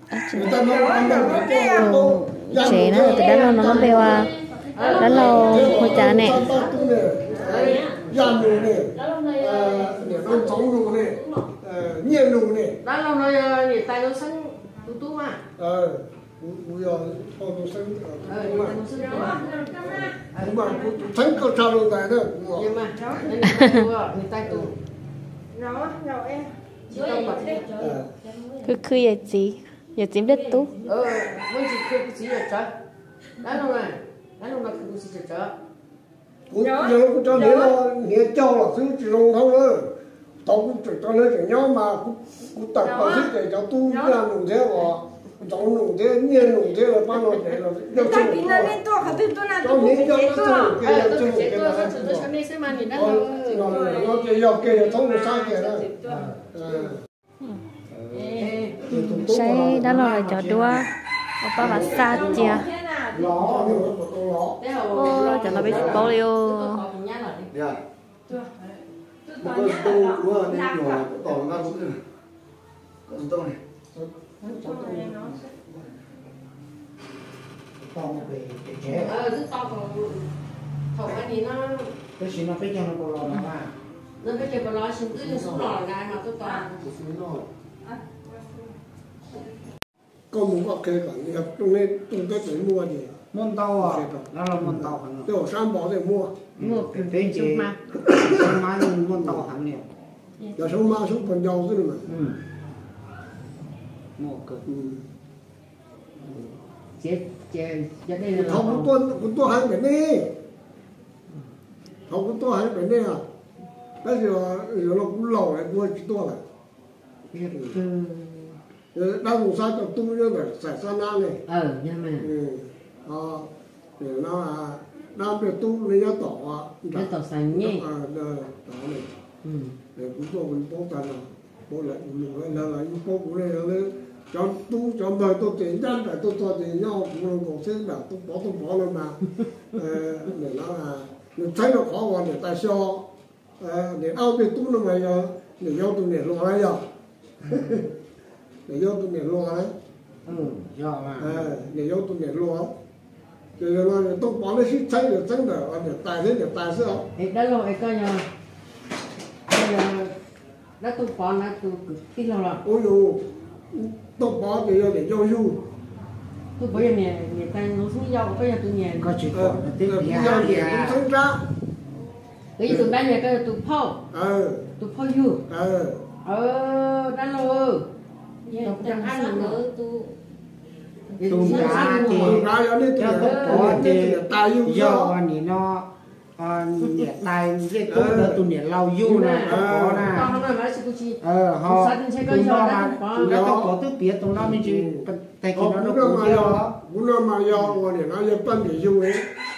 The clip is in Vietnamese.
Chế nó tôi đã lo nó nó bèo à. Đã lo hồi trả nè. Đó lâu rồi người ta nó sinh tú tú mà. Ờ bây giờ thôi sinh ờ nhưng người mà. ta nó sinh tú nhưng mà sinh có sao đâu tại đó nhưng mà người ta tu Nó, nó em. đi cứ cứ giờ chị giờ chị biết tú. Ờ mới chỉ cứ chỉ là trời? Đó lâu rồi đó lâu rồi cứ chỉ là trời. Cũng nhớ cũng cho nó nghĩa cho là thứ chỉ long thông nữa tao cũng cho nên chỉ nhau mà cũng cũng tập vào thứ để cho tu ra nụ thế và trong nụ thế nhiên nụ thế là bao nhiêu thế là yêu Ta chung pin na lên to, ka pin to na tôi to, nghĩ tôi ke nó to. chung cái ờ là tôi chung chỉ cái tôi là tôi tôi cho nên sẽ mang gì đó nó nó nó chỉ yêu cái là thông sai cái đó say đã lo là cho đua opa bà sa chia lọ nó có lọ thế hầu ô cho nó biết bao liêu Dạ. Một cái tô đúng rồi, nên nhỏ tỏ ra cũng được. Có tô này con về để chế ờ rất to còn thầu cái gì nó cái gì nó phải cho nó bò lò nó mà nó phải kêu vào lo xin cứ xuống lò ra mà tôi toàn. Có muốn có cái cả nhập trong đây trong cái phải mua gì? Môn tàu à? Nó là môn tàu hẳn ở san bỏ để mua. Mua cái tên chị. mà con nên môn tàu hẳn nhiều giờ số ma số phần giàu thế mà ừ mua cực ừ. chế chế chế đây là học của tôi của tôi hai cái này học của tôi hai cái này à bây giờ giờ nó cũng lâu lại mua chỉ tôi là Giờ đang ngủ sai cho tôi như vậy xảy ra nam này. Ờ nhưng mà ừ. ờ để nó là đang được tu lấy nó tỏ cái tàu xanh nhé. À đó này. Ừ. Để cũng tôi mình bố ta là bố lại mình lại là lại bố cũng này là cho tu cho mời tôi tiền nhân phải tôi cho tiền nhau cũng là cổ thế là tôi bỏ tôi bỏ lên mà. Ờ, để nó là mình thấy nó khó quá để tại sao Ờ, để ao bị tu nó mày giờ để giao tôi để lo đấy giờ để giao tôi để lo đấy. Ừ do Ờ, để giao tôi để lo. Thì là tôi bỏ nó xích thấy được 真的 để tài thế để tài sao thì đó rồi coi nhờ. Đó tôi bỏ nó tôi cái lâu rồi. Ôi dồi tôi bỏ thì để giao du tôi bây giờ nè người ta nó xuống dâu bây giờ tôi nhà có ờ có nó tiếp bây thì giờ hai thì thì cũng sống ra cái gì tôi bán nhà cái tôi ờ tôi phao dừa ờ ờ rồi tôi chẳng ăn nữa tôi tùm giá thì ra cho nên tốt có thì tài du do thì nó nhiệt đài cái tốt đỡ tụi nhiệt lâu du nè có nè ờ họ Sẵn tụi do nó có. tụi nó có thứ biết tụi nó mới chỉ kia họ nó nó cũng do cũng đâu mà do còn để nó cho ban để du ấy